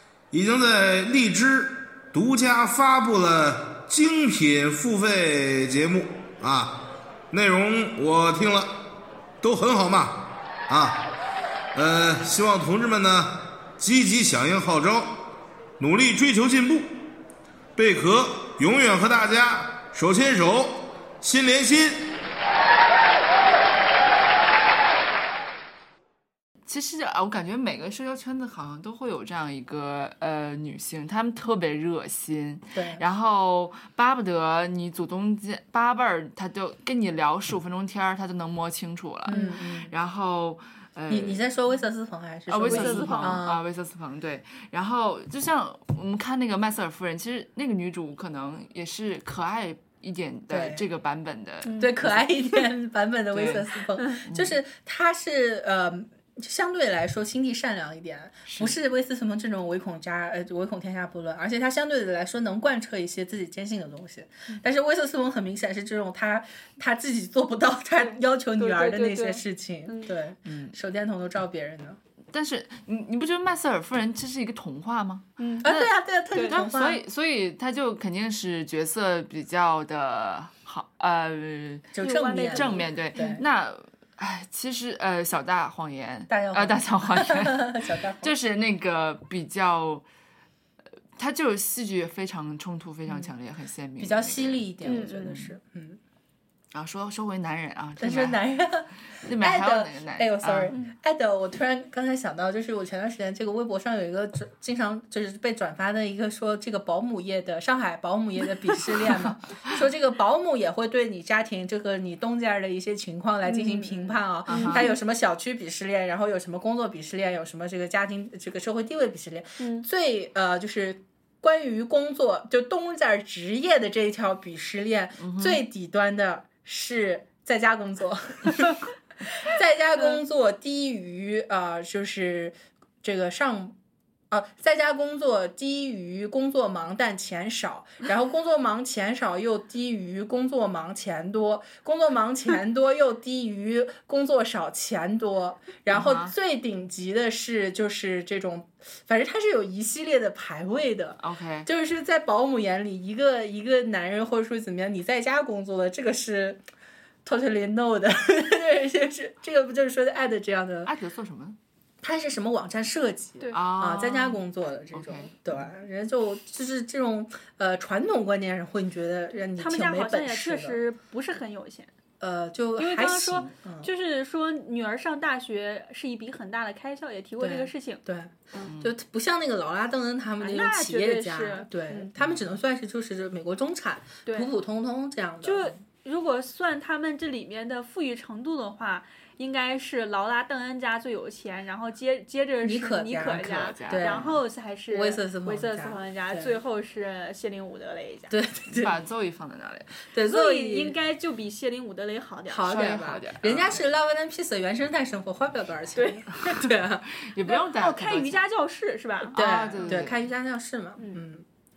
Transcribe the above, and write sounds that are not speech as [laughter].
已经在荔枝独家发布了精品付费节目啊，内容我听了都很好嘛，啊，呃，希望同志们呢积极响应号召，努力追求进步，贝壳永远和大家手牵手，心连心。其实啊，我感觉每个社交圈子好像都会有这样一个呃女性，她们特别热心，对，然后巴不得你祖宗间八辈儿，她就跟你聊十五分钟天儿，她就能摸清楚了。嗯嗯，然后呃，你你在说威瑟斯朋还是啊，说威瑟瑟斯斯朋朋啊？啊，威瑟斯朋对。然后就像我们看那个麦瑟尔夫人，其实那个女主可能也是可爱一点的对嗯这个版本的， [laughs] 对，可爱一点版本的威瑟斯朋，就是他是呃。相对来说，心地善良一点，不是威斯斯朋这种唯恐家呃唯恐天下不乱，而且他相对的来说能贯彻一些自己坚信的东西。但是威瑟斯朋很明显是这种他他自己做不到，他要求女儿的对对那些对事情，嗯对，手电筒都照别人的但是你你不觉得麦瑟尔夫人这是一个童话吗？嗯，啊，对啊，对啊，他是对童话，那所以所以他就肯定是角色比较的好，呃，就有正关面内正面对。对那哎，其实呃，小大谎言，大小呃谎大小谎言， [laughs] 小大黄就是那个比较。他就是戏剧非常冲突，非常强烈，很鲜明，嗯比较犀利一点，嗯我觉得嗯是，嗯，啊。说说回男人啊，但这是里面男人。这里面艾还有的哪个，男人？哎呦，sorry，啊艾的，我突然刚才想到，就是我前段时间这个微博上有一个转经常就是被转发的一个说这个保姆业的上海保姆业的鄙视链嘛， [laughs] 说这个保姆也会对你家庭这个你东家的一些情况来进行评判啊，嗯它有什么小区鄙视链，然后有什么工作鄙视链，有什么这个家庭这个社会地位鄙视链，嗯最呃就是。关于工作，就东家职业的这一条鄙视链，最底端的是在家工作。在家工作低于呃，就是这个上。啊，在家工作低于工作忙但钱少，然后工作忙钱少又低于工作忙钱多，工作忙钱多又低于工作少钱多，然后嗯哼最顶级的是就是这种，反正它是有一系列的排位的， OK，就是在保姆眼里，一个一个男人或者说怎么样，你在家工作的这个是 totally no 的， [laughs] 对，就是这个不就是说的 ad 这样的，艾德做什么呢？他是什么网站设计？对啊啊，在哦家工作的这种 OK 对吧？人家就就是这种呃传统观念上会你觉得让你他们挺家没好像本也事确的，实不是很有钱，呃，就因为还刚刚行说嗯 [laughs] 就是说女儿上大学是一笔很大的开销，也提过这对个事情。对，就不像那个劳拉·邓恩他们嗯啊那种那企绝业对家是，对嗯他们只能算是就是美国中产，对普普通通这样的，就如果算他们这里面的富裕程度的话，应该是劳拉·邓恩家最有钱，然后接接着妮可是妮家可妮可家家，对然后才是威瑟斯朋威瑟家斯朋家，对最后是谢林伍德雷一家。对对你对把 Zoe 放在那里？对，所所以以应该就比谢林伍德雷好点儿。嗯好稍微点儿吧好点儿，人家是 Love and Peace 的原生态生活，花不了多少钱。 [laughs] 对对啊，也不用带哦，开瑜伽教室是吧？啊对对对对开瑜伽教室嘛，嗯。